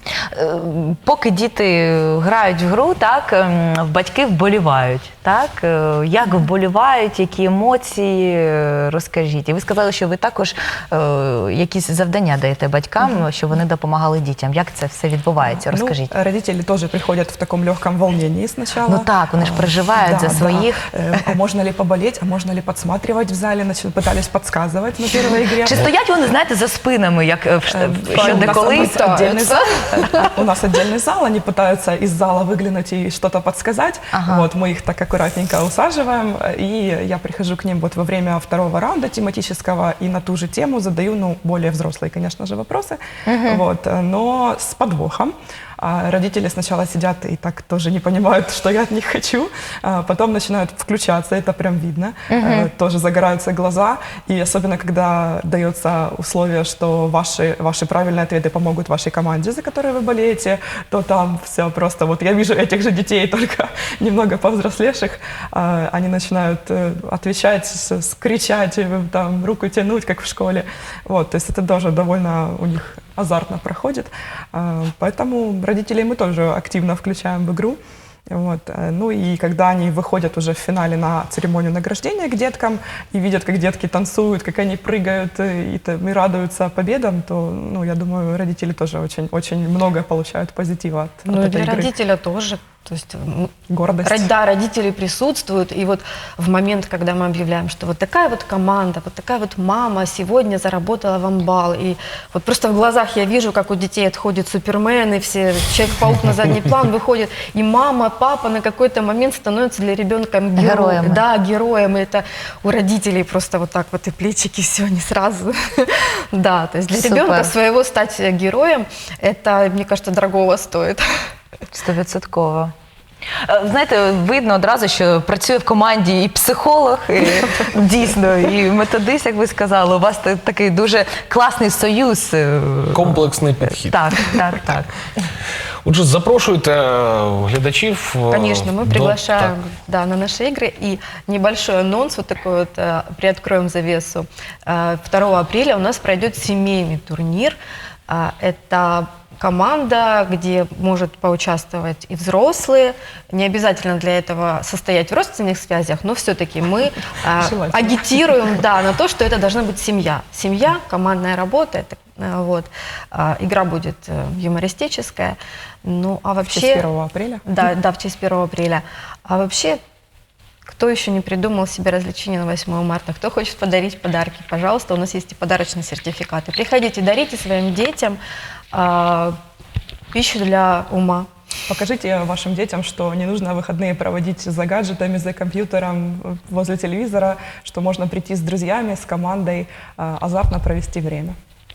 Поки діти грають в гру, так батьки вболівають. Так, е, як вболівають, які емоції, е, розкажіть. І ви сказали, що ви також е, якісь завдання даєте батькам, щоб вони допомагали дітям. Як це все відбувається? Ну, розкажіть. Ну, родители теж приходять в такому легкому волненні спочатку. Ну так, вони ж э, переживають да, за своїх. Да. А можна ли поболіти, а можна ли підсматривати в залі, пытались підказувати на першій ігрі. Чи стоять вони, знаєте, за спинами, як е, э, що деколи? У нас віддільний зал, вони намагаються із зала виглянути і щось підсказати, Ага. Вот, ми їх так як аккуратненько усаживаем, и я прихожу к ним вот во время второго раунда тематического и на ту же тему задаю, ну, более взрослые, конечно же, вопросы, вот, э, но с подвохом. А родители сначала сидят и так тоже не понимают, что я от них хочу, а потом начинают включаться, это прям видно, Э, тоже загораются глаза, и особенно когда дается условие, что ваши, ваши правильные ответы помогут вашей команде, за которую вы болеете, то там все просто, вот я вижу этих же детей, только немного повзрослевших, а, они начинают э, отвечать, с- с- кричать, э, там, руку тянуть, как в школе, вот, то есть это тоже довольно у них азартно проходит, А, поэтому родителей мы тоже активно включаем в игру. Вот. э, Ну и когда они выходят уже в финале на церемонию награждения к деткам и видят, как детки танцуют, как они прыгают э, и, и радуются победам, то, ну, я думаю, родители тоже очень, очень много получают позитива от, Ну, от этой для игры. родителя тоже. То есть, Гордость. да, родители присутствуют, и вот в момент, когда мы объявляем, что вот такая вот команда, вот такая вот мама сегодня заработала вам бал, и вот просто в глазах я вижу, как у детей отходит Супермен, и все, Человек-паук на задний план выходит, и мама, папа на какой-то момент становятся для ребенка геро- Героями. Да, героем, и это у родителей просто вот так вот и плечики все не сразу. Да, то есть для Супер. ребенка своего стать героем, это, мне кажется, дорогого стоит. Стовідсотково. Знаєте, видно одразу, що працює в команді і психолог, і, дійсно, і методист, як ви сказали. У вас такий дуже класний союз. Комплексний підхід. Так, так, так. Отже, запрошуйте глядачів. Конечно, мы приглашаем да, на наши игры. И небольшой анонс, вот такой вот, э, приоткроем завесу. Э, 2 апреля у нас пройдет семейный турнир. Э, Это команда, где может поучаствовать и взрослые. Не обязательно для этого состоять в родственных связях, но все-таки мы Желательно. агитируем да, на то, что это должна быть семья. Семья, командная работа. Это, э, вот. А, Игра будет э, юмористическая. Ну, а В вообще... честь 1 апреля. Да, да, в честь 1 апреля. А вообще, кто еще не придумал себе развлечения на 8 марта? Кто хочет подарить подарки? Пожалуйста, у нас есть и подарочные сертификаты. Приходите, дарите своим детям а, пищу для ума. Покажите вашим детям, что не нужно выходные проводить за гаджетами, за компьютером, возле телевизора, что можно прийти с друзьями, с командой, а, азартно провести время.